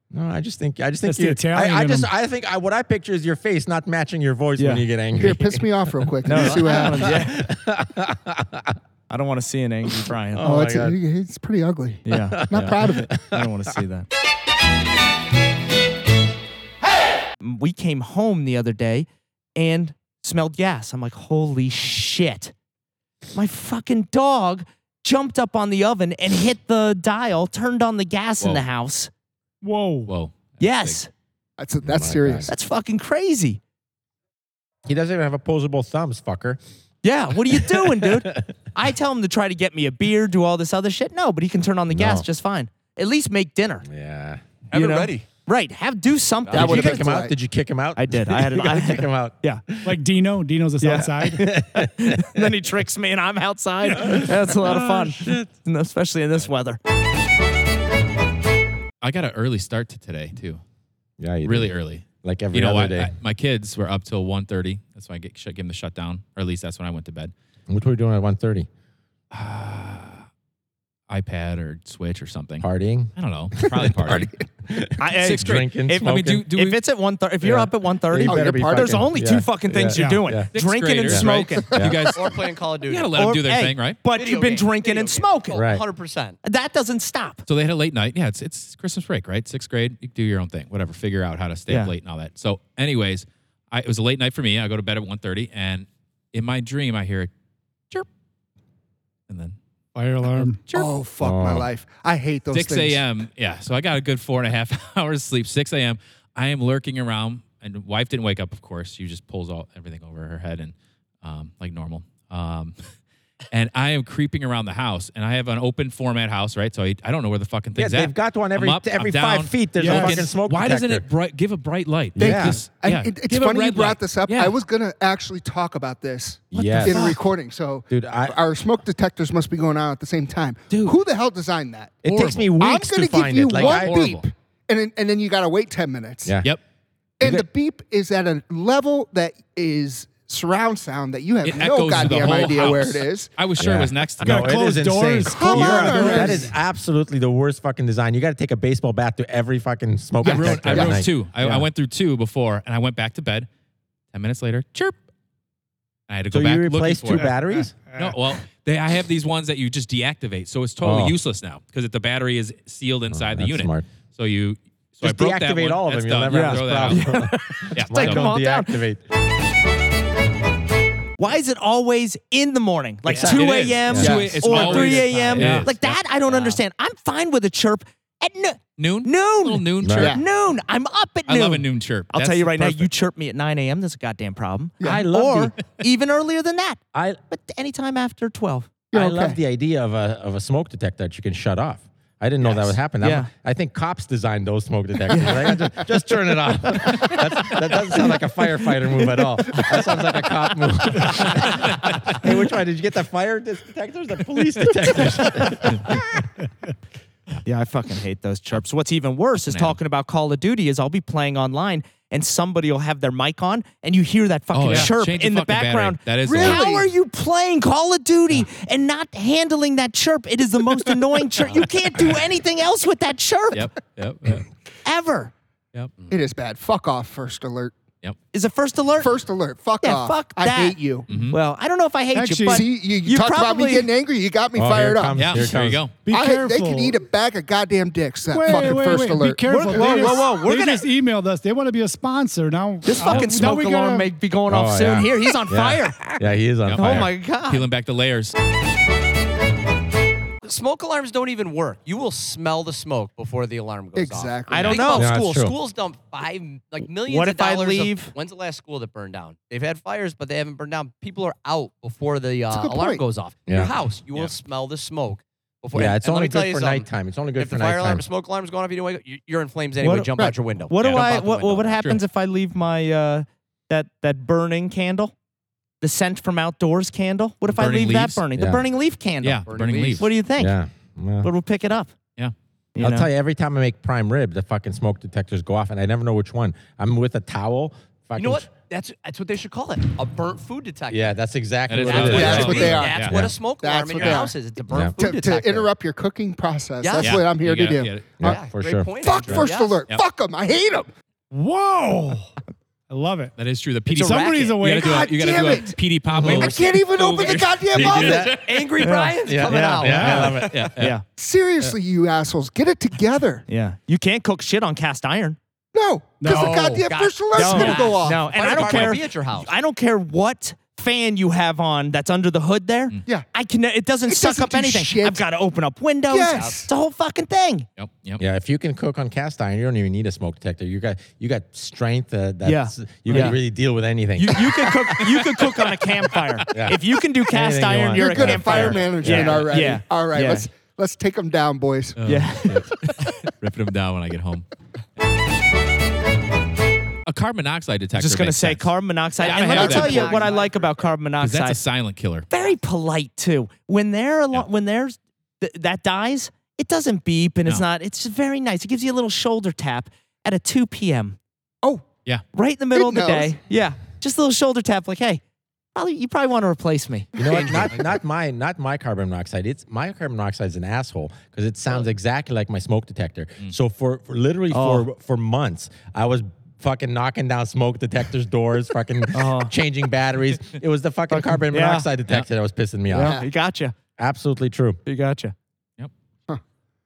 No, I just think I just think That's the you- Italian I, I in just him. I think I, what I picture is your face not matching your voice when Yeah. you get angry. Here, piss me off real quick. Let me see what I don't Oh, happens. wanna- I don't want to see an angry Brian. Oh, my it's God. it's pretty ugly. yeah. Not yeah. proud of it. I don't want to see that. We came home the other day and smelled gas. I'm like, holy shit. My fucking dog jumped up on the oven and hit the dial, turned on the gas in Whoa. the house. Whoa. Whoa. Yes, That's that's My serious. that's fucking crazy. He doesn't even have opposable thumbs, fucker. Yeah, what are you doing, dude? I tell him to try to get me a beer, do all this other shit. No, but he can turn on the gas No. just fine. At least make dinner. Yeah. Have you it know? ready. Right. Have do something. That Did you would've kick been him out? polite. Did you kick him out? I did. I had- you gotta I had- kick him out. Yeah. Like Dino. Dino's just Yeah. outside. then he tricks me and I'm outside. That's a lot Oh, of fun. No, Especially in this weather. I got an early start to today too. Yeah, you really did. early. Like every You know other what? day. I- my kids were up till 1.30. That's when I get, shut- gave them the shutdown, or at least that's when I went to bed. what were we doing at 1.30? iPad or Switch or something. Partying? I don't know. Probably party. I, Sixth grade. Drinking, If, I mean, do, smoking. do if it's at one thirty, if you're Yeah. up at one Yeah, thirty, you better be there's fucking- only yeah. two fucking things Yeah. you're doing: Yeah. Sixth drinking and graders, right? smoking. You guys, or playing Call of you Duty. gotta let them Or- do their hey, thing, right? But Video you've been game, drinking video and game. smoking. Oh, Right. 100%. That doesn't stop. So they had a late night. Yeah, it's it's Christmas break, right? Sixth grade, you do your own thing, whatever. Figure out how to stay up Yeah. late and all that. So, anyways, I, it was a late night for me. I go to bed at 1.30, and in my dream, I hear a chirp, and then Fire alarm. Oh fuck my Oh. life. I hate those 6 things. a.m. Yeah, so I got a good four and a half hours sleep. 6 a.m. I am lurking around, and wife didn't wake up. Of course, she just pulls all everything over her head and um, like normal. Um, and I am creeping around the house, and I have an open format house, right? So I, I don't know where the fucking Yeah, thing's at. they've got one every I'm up, every I'm five down. feet. There's Yeah. a Yes. fucking smoke Why doesn't detector. it bright, give a bright light? They- Like this- I, yeah, it, it's give a funny you red brought light. this up. Yeah. I was gonna actually talk about this Yes. in a fuck? recording. So, Dude, I- our smoke detectors must be going on at the same time. Dude, who the hell designed that? It takes me I'm weeks gonna to find give you it. Like, one I- beep, Horrible. and then, and then you gotta wait ten minutes. Yeah. Yep. and the beep is at a level that is surround sound that you have It echoes no through the goddamn whole idea where house. it is. I was sure Yeah. it was next to You me. gotta No, it close is insane. doors. Come You're on, outdoors. That Ernest. is absolutely the worst fucking design. You got to take a baseball bat to every fucking smoke I I ruined, detector. I at ruined night. two. I, Yeah. I went through two before, and I went back to bed. Ten minutes later, chirp. I had to go So back you looking replaced for two it. batteries? No, well, they, I have these ones that you just deactivate, so it's totally Oh. useless now because the battery is sealed inside the that's unit. smart. So you so I Just broke that deactivate one. all of That's them. You'll done. never Throw have that this out. problem. yeah, Take so- them all down. deactivate. Why is it always in the morning, like Yeah. two It is. a.m. Yeah. It's or always three the time. a.m.? Yeah. Like that, I don't understand. I'm fine with a chirp at no- noon, Noon. little noon Right. chirp. Yeah. noon. I'm up at I noon. love a noon chirp. I'll That's tell you right now, you perfect. chirp me at 9 a.m. That's a goddamn problem. I love or the, even earlier than that, I, but anytime after 12. I You're love okay. the idea of a of a smoke detector that you can shut off. I didn't know that would happen. That Yeah. would- I think cops designed those smoke detectors. right? just, just turn it off. That's, that doesn't sound like a firefighter move at all. That sounds like a cop move. hey, which one? Did you get the fire dis- detectors? The police detectors? Yeah, I fucking hate those chirps. What's even worse is Man. talking about Call of Duty is I'll be playing online and somebody will have their mic on and you hear that fucking Oh, yeah. chirp Change the in the, fucking battery. background. That is the Really? How are you playing Call of Duty and not handling that chirp? It is the most annoying chirp. You can't do anything else with that chirp Yep, yep, yep, ever. yep. It is bad. Fuck off. First alert. Is it first alert? First alert. Fuck Yeah, off. fuck I that. Mm-hmm. hate you. Well, I don't know if I hate Actually, you, but See, you, you, you talked about me probably- getting angry. You got me Oh, here fired it up. comes. Yeah, Here there you comes- go. Be I hate, careful. they can eat a bag of goddamn dicks. That Wait, fucking wait, first wait. alert. Be careful. We're- whoa, they whoa, just, whoa. We're they gonna- just emailed us. They want to be a sponsor. Now This now- fucking Oh. now smoke we alarm gotta- may be going Oh, off soon. yeah. Here, he's on Yeah. fire. Yeah, he is on Yep. fire. Oh my god! Peeling back the layers. Smoke alarms don't even work. You will smell the smoke before the alarm goes off. Exactly. I don't Think know. about Yeah, that's school. true. Schools dump five like millions. What of if I dollars of- leave- when's the last school that burned down? They've had fires, but they haven't burned down. People are out before the a uh, good alarm point. goes off. Yeah. Your house, you Yeah. will smell the smoke before. Yeah, and- it's and let only me tell good you for something. nighttime. It's only good If for the fire alarm, nighttime. smoke alarm's going off, you don't wake up. you- You're in flames anyway. What- jump out your window. What do Jump I? out the What, window. what, what happens if I leave my uh, that that burning candle, the scent from outdoors candle? What if I Burning leave leaves? that burning? Yeah. The burning leaf candle. Yeah, Burning burning leaves. leaves. What do you think? Yeah. Well, But we'll pick it up. Yeah. I'll tell you, every time I make prime rib, the fucking smoke detectors go off, and I never know which one. I'm with a towel. Fucking You know what? That's that's what they should call it. A burnt food detector. Yeah, that's exactly is what how it is. it is. That's what they are. That's Yeah. what Yeah. a smoke That's alarm in what your they are. house is. It's a burnt to, food to detector. interrupt your cooking process. Yeah. That's Yeah. what I'm here You to got it, do. you got it. Yeah, Yeah, for great sure. point, Fuck Andrew. first Yes. alert. Yep. Fuck them. I hate them. Whoa. I love it. That is true. The PD a racket. somebody's away. You God gotta do a, you gotta damn do a it. PD Pablo. I can't even open the goddamn Yeah. oven. Angry Brian's Yeah. coming Yeah. out. Yeah, I love it. Yeah, yeah. Yeah. Seriously, you assholes, get it together. Yeah. You can't cook shit on cast iron. No, because the No. goddamn God- first alert's No. gonna go off. No, and Fire I don't department care. be at your house. I don't care what fan you have on that's under the hood there. Yeah. I can. It doesn't Mm. It suck doesn't up do anything. shit. I've got to open up windows. Yes. It's a whole fucking thing. Yep, yep. Yeah, if you can cook on cast iron, you don't even need a smoke detector. You got you got strength uh, that's you Yeah. can really deal with anything. You, you can cook. You can cook on a campfire. Yeah. If you can do cast Anything you iron, want. you're, You're a good at campfire. fire management Yeah. already. Yeah. All right, Yeah. let's let's take them down, boys. Yeah. Ripping them down when I get home. A carbon monoxide detector. just gonna makes say sense, carbon monoxide. Yeah, I and let have me that tell you point. what I like about carbon 'cause monoxide. that's a silent killer. very polite too. When they're alo- when there's th- that dies, it doesn't beep and it's No. not. It's just very nice. It gives you a little shoulder tap at a two p.m. Oh, Yeah. right in the middle of the knows. day. Yeah, just a little shoulder tap. Like, hey, probably you probably want to replace me. You know what? Not not my not my carbon monoxide. It's my carbon monoxide is an asshole because it sounds exactly like my smoke detector. Mm. So for, for literally Oh. for for months, I was fucking knocking down smoke detectors doors, fucking changing batteries. It was the fucking carbon Uh-huh. yeah. monoxide detector that was pissing me off. Yeah, you gotcha. Absolutely true. You gotcha. Yep.